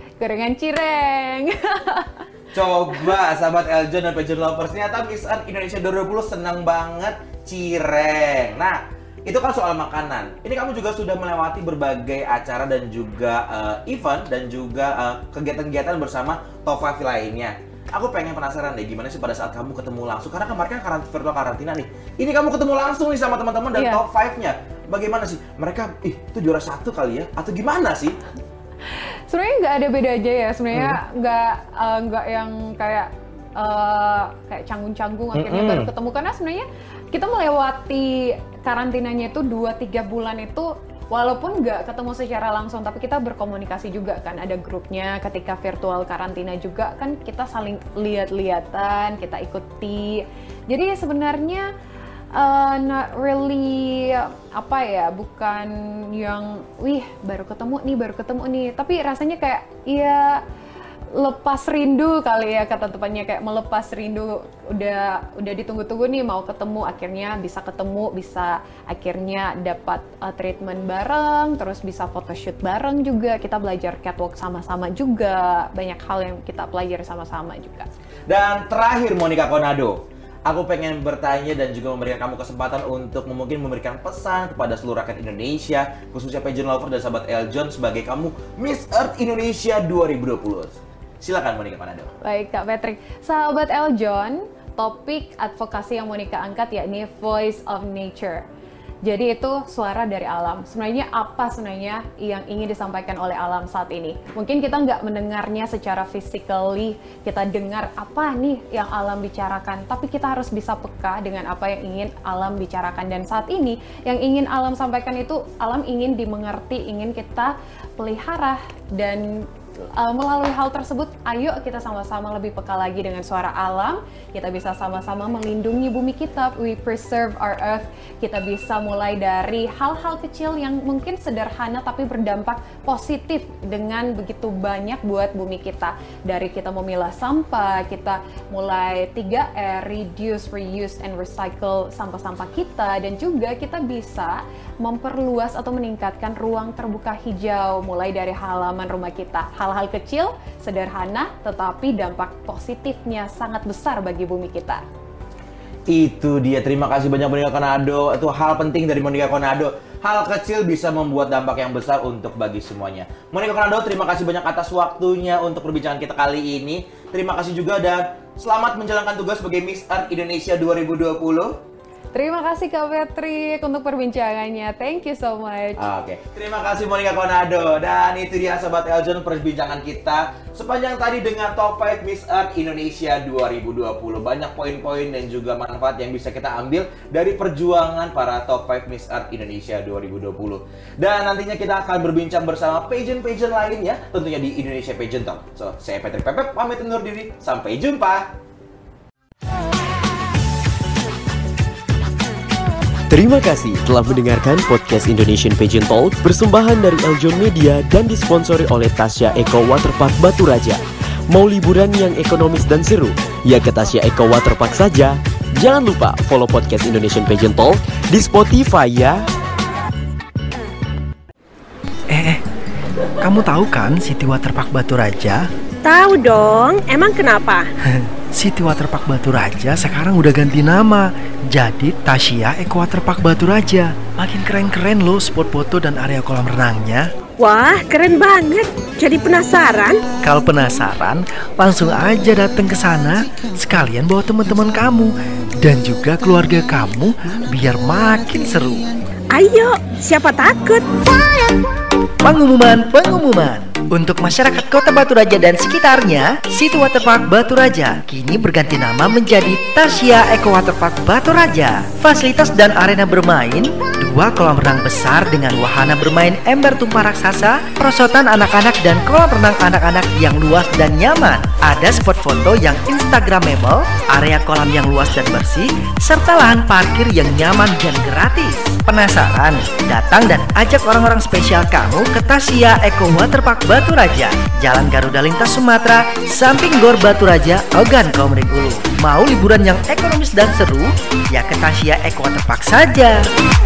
gorengan cireng Coba sahabat Eljon dan Pajon Lovers ternyata Miss Earth Indonesia 2020 senang banget cireng. Nah, itu kan soal makanan. Ini kamu juga sudah melewati berbagai acara dan juga eh, event dan juga eh, kegiatan-kegiatan bersama top 5 lainnya. Aku pengen penasaran deh gimana sih pada saat kamu ketemu langsung karena kemarin kan karant virtual karantina nih. Ini kamu ketemu langsung nih sama teman-teman dan Iya. top 5-nya. Bagaimana sih? Mereka ih itu juara satu kali ya atau gimana sih? sebenarnya nggak ada beda aja ya sebenarnya Hmm. nggak eh, nggak yang kayak eh, kayak canggung-canggung akhirnya Mm-mm. baru ketemu karena sebenarnya kita melewati karantinanya itu 2-3 bulan itu walaupun nggak ketemu secara langsung tapi kita berkomunikasi juga kan. Ada grupnya ketika virtual karantina juga kan kita saling lihat-lihatan kita ikuti. Jadi sebenarnya uh, not really apa ya bukan yang wih baru ketemu nih baru ketemu nih. Tapi rasanya kayak ya lepas rindu kali ya kata tepatnya kayak melepas rindu. Udah udah ditunggu-tunggu nih mau ketemu akhirnya bisa ketemu bisa akhirnya dapat uh, treatment bareng terus bisa photoshoot bareng juga. Kita belajar catwalk sama-sama juga. Banyak hal yang kita pelajari sama-sama juga. Dan terakhir Monica Konado. Aku pengen bertanya dan juga memberikan kamu kesempatan untuk mungkin memberikan pesan kepada seluruh rakyat Indonesia khususnya pageant lover dan sahabat Eljon sebagai kamu Miss Earth Indonesia 2020 Silakan Monica Panado. Baik Kak Patrick. Sahabat Eljon, topik advokasi yang Monica angkat yakni Voice of Nature. Jadi itu suara dari alam. Sebenarnya apa sebenarnya yang ingin disampaikan oleh alam saat ini? Mungkin kita nggak mendengarnya secara physically, kita dengar apa nih yang alam bicarakan, tapi kita harus bisa peka dengan apa yang ingin alam bicarakan. Dan saat ini yang ingin alam sampaikan itu alam ingin dimengerti, ingin kita pelihara dan uh, melalui hal tersebut, ayo kita sama-sama lebih peka lagi dengan suara alam. Kita bisa sama-sama melindungi bumi kita. We preserve our earth. Kita bisa mulai dari hal-hal kecil yang mungkin sederhana tapi berdampak positif dengan begitu banyak buat bumi kita. Dari kita memilah sampah, kita mulai 3R, reduce, reuse, and recycle sampah-sampah kita. Dan juga kita bisa memperluas atau meningkatkan ruang terbuka hijau mulai dari halaman rumah kita. Hal-hal kecil, sederhana, tetapi dampak positifnya sangat besar bagi bumi kita. Itu dia. Terima kasih banyak Monica Konado. Itu hal penting dari Monica Konado. Hal kecil bisa membuat dampak yang besar untuk bagi semuanya. Monica Konado, terima kasih banyak atas waktunya untuk perbincangan kita kali ini. Terima kasih juga dan selamat menjalankan tugas sebagai Miss Earth Indonesia 2020. Terima kasih Kak Patrick untuk perbincangannya. Thank you so much. Oke, okay. terima kasih Monica Konado. Dan itu dia Sobat Eljon perbincangan kita sepanjang tadi dengan Top 5 Miss Earth Indonesia 2020. Banyak poin-poin dan juga manfaat yang bisa kita ambil dari perjuangan para Top 5 Miss Earth Indonesia 2020. Dan nantinya kita akan berbincang bersama pageant-pageant lainnya tentunya di Indonesia Pageant Talk. So, saya Patrick Pepep pamit undur diri. Sampai jumpa. Terima kasih telah mendengarkan podcast Indonesian Pageant Talk persembahan dari Eljon Media dan disponsori oleh Tasya Eco Waterpark Batu Raja. Mau liburan yang ekonomis dan seru? Ya ke Tasya Eco Waterpark saja. Jangan lupa follow podcast Indonesian Pageant Talk di Spotify ya. Eh, eh, kamu tahu kan City Waterpark Batu Raja? Tahu dong, emang kenapa? City Waterpark Batu Raja sekarang udah ganti nama jadi Tasya Eco Waterpark Batu Raja. Makin keren-keren loh spot foto dan area kolam renangnya. Wah, keren banget. Jadi penasaran? Kalau penasaran, langsung aja datang ke sana. Sekalian bawa teman-teman kamu dan juga keluarga kamu biar makin seru. Ayo, siapa takut? Pengumuman, pengumuman. Untuk masyarakat Kota Batu Raja dan sekitarnya, Situ Waterpark Batu Raja kini berganti nama menjadi Tasya Eco Waterpark Batu Raja. Fasilitas dan arena bermain, dua kolam renang besar dengan wahana bermain ember tumpah raksasa, perosotan anak-anak dan kolam renang anak-anak yang luas dan nyaman. Ada spot foto yang instagramable, area kolam yang luas dan bersih, serta lahan parkir yang nyaman dan gratis. Penasaran? Datang dan ajak orang-orang spesial kamu ke Tasya Eco Waterpark Batu Raja, Jalan Garuda Lintas Sumatera, samping Gor Batu Raja, Ogan Komering Ulu. Mau liburan yang ekonomis dan seru? Ya ke Tasya Eco Waterpark saja.